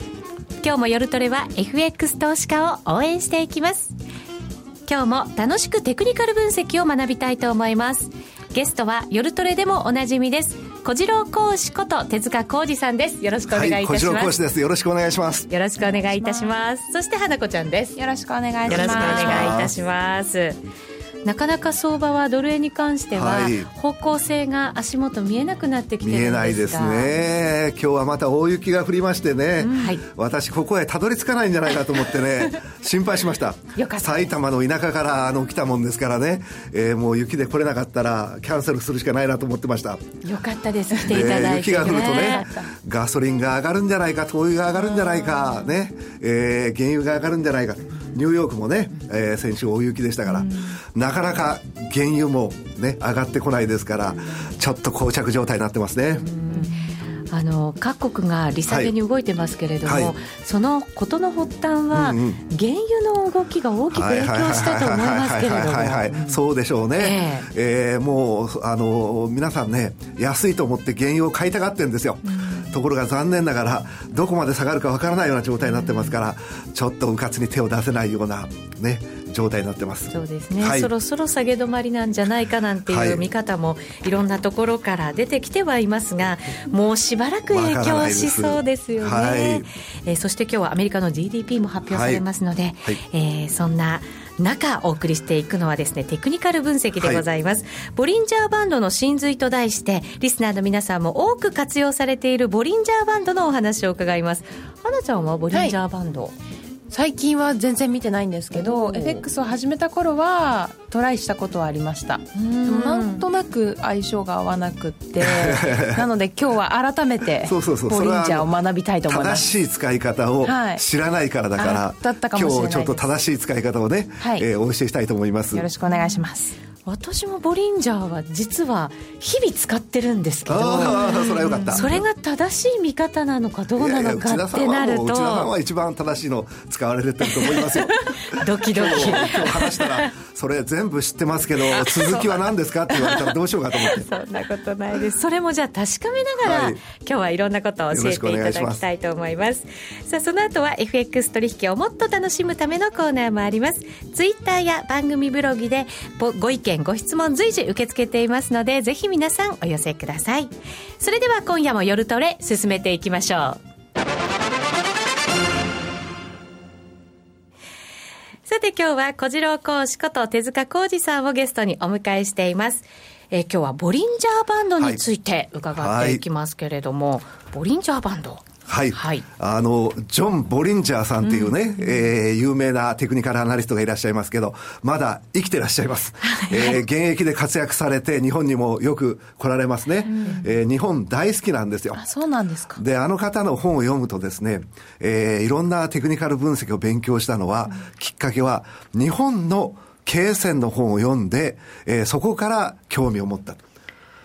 今日も夜トレは FX 投資家を応援していきます。今日も楽しくテクニカル分析を学びたいと思います。ゲストは夜トレでもおなじみです。小次郎講師こと手塚浩二さんです。よろしくお願いいたします、はい、小次郎講師です。よろしくお願いします。よろしくお願いいたします。そして花子ちゃんです。よろしくお願いします。よろしくお願いいたしますなかなか相場はドル円に関しては、方向性が足元見えなくなってきて見えないですね。今日はまた大雪が降りましてね、私ここへたどり着かないんじゃないかと思ってね。心配しました。埼玉の田舎からあの来たもんですからね、えー、もう雪で来れなかったらキャンセルするしかないなと思ってました。よかったです。来ていただいて、ね、雪が降るとねガソリンが上がるんじゃないか灯油が上がるんじゃないかね、えー、原油が上がるんじゃないかニューヨークもね、えー、先週大雪でしたから、うん。なかなか原油もね上がってこないですからちょっと膠着状態になってますね。あの各国が利下げに動いてますけれども、はい。はい、そのことの発端は、うんうん、原油の動きが大きく影響したと思いますけれども。そうでしょうね、えー、えー、もうあの皆さんね安いと思って原油を買いたがってるんですよ、うん、ところが残念ながらどこまで下がるかわからないような状態になってますから、ちょっとうかつに手を出せないようなね状態になってます。そうですね、はい、そろそろ下げ止まりなんじゃないかなんていう見方もいろんなところから出てきてはいますが、もうしばらく影響しそうですよね、はい、えー、そして今日はアメリカの GDP も発表されますので、はい、えー、そんな中お送りしていくのはですねテクニカル分析でございます、はい、ボリンジャーバンドの真髄と題してリスナーの皆さんも多く活用されているボリンジャーバンドのお話を伺います。花ちゃんはボリンジャーバンド、はい最近は全然見てないんですけど FX を始めた頃はトライしたことはありました。なんとなく相性が合わなくって なので今日は改めてボリンジャーを学びたいと思います。正しい使い方を知らないからだから、はい、だったかもしれない今日ちょっと正しい使い方をね、はい、えー、お教えしたいと思います。よろしくお願いします私もボリンジャーは実は日々使ってるんですけどそれはよかった。それが正しい見方なのかどうなのかってなると内田さんは一番正しいの使われてると思いますよ。ドキドキ。今日話したらそれ全部知ってますけど 続きは何ですかって言われたらどうしようかと思って。そんなことないです。それもじゃあ確かめながら、はい、今日はいろんなことを教えていただきたいと思います。さあその後は FX 取引をもっと楽しむためのコーナーもあります。ツイッターや番組ブログでご意見ご質問随時受け付けていますのでぜひ皆さんお寄せくださいそれでは今夜も夜トレ進めていきましょうさて今日は小次郎講師こと手塚浩二さんをゲストにお迎えしています。えー、今日はボリンジャーバンドについて伺っていきますけれども、はいはい、ボリンジャーバンド。はい、はい、あのジョン・ボリンジャーさんっていうね、うん、えー、有名なテクニカルアナリストがいらっしゃいますけど、まだ生きてらっしゃいます。えー、現役で活躍されて、日本にもよく来られますね、うん、えー、日本大好きなんですよ。あそうなんですか。で、あの方の本を読むとですね、えー、いろんなテクニカル分析を勉強したのは、うん、きっかけは、日本の経営線の本を読んで、えー、そこから興味を持ったと。